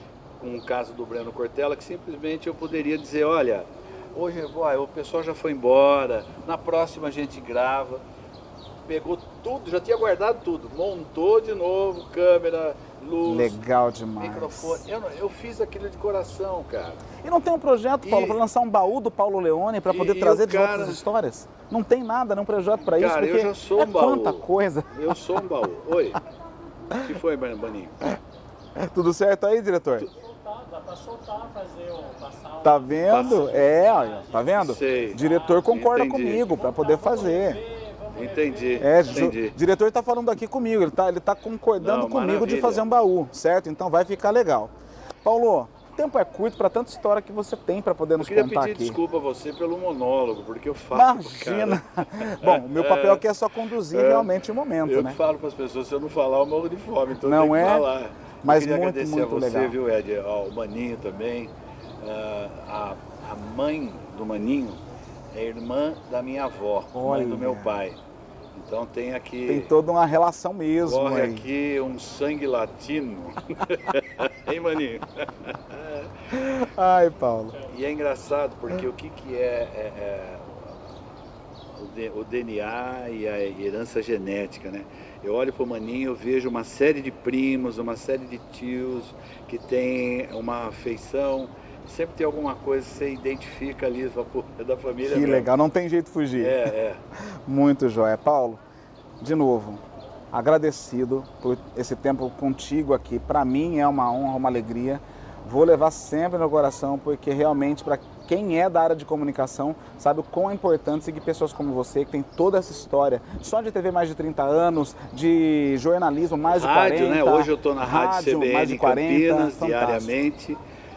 com o caso do Breno Cortella, que simplesmente eu poderia dizer, olha, hoje o pessoal já foi embora, na próxima a gente grava. Pegou tudo, já tinha guardado tudo, montou de novo, câmera, luz, Legal demais. microfone. Eu, eu fiz aquilo de coração, cara. E não tem um projeto, Paulo, para lançar um baú do Paulo Leone para poder e, trazer e de cara... outras histórias? Não tem nada, não projeto para isso, porque eu já sou um é baú. quanta coisa. Eu sou um baú. Oi. O que foi, Baninho? Tudo certo aí, diretor? Tu... Dá para soltar, fazer o passar. Tá vendo? Passa. É, tá vendo? Sei. Diretor concorda Entendi. comigo para poder fazer. Entendi. É, entendi. o diretor está falando aqui comigo, ele está ele tá concordando Não, comigo maravilha. de fazer um baú, certo? Então vai ficar legal. Paulo, o tempo é curto para tanta história que você tem para poder nos contar aqui. Eu queria pedir desculpa a você pelo monólogo, porque eu falo. Imagina! Bom, o meu papel aqui é só conduzir é, realmente o momento, eu né? Eu falo para as pessoas, se eu não falar, eu morro de fome, então não é? que falar. Mas eu queria muito, agradecer muito a você, legal. viu, Ed, ao Maninho também. Uh, a, a mãe do Maninho é irmã da minha avó, Olha. mãe do meu pai. Então tem aqui. Tem toda uma relação mesmo. Corre aí. aqui um sangue latino. hein, maninho? Ai, Paulo. E é engraçado porque o que, que é, é, é o, DNA e a herança genética, né? Eu olho para o maninho, eu vejo uma série de primos, uma série de tios que tem uma afeição sempre tem alguma coisa que você identifica ali, é da família. Que mesmo. legal, não tem jeito de fugir. É, é. Muito jóia. Paulo, de novo, agradecido por esse tempo contigo aqui. Para mim é uma honra, uma alegria. Vou levar sempre no coração, porque realmente, para quem é da área de comunicação, sabe o quão é importante seguir pessoas como você, que tem toda essa história, só de TV mais de 30 anos, de jornalismo mais de rádio, 40. Né? Hoje eu estou na Rádio, rádio CBN mais de 40, Campinas, fantástico. diariamente.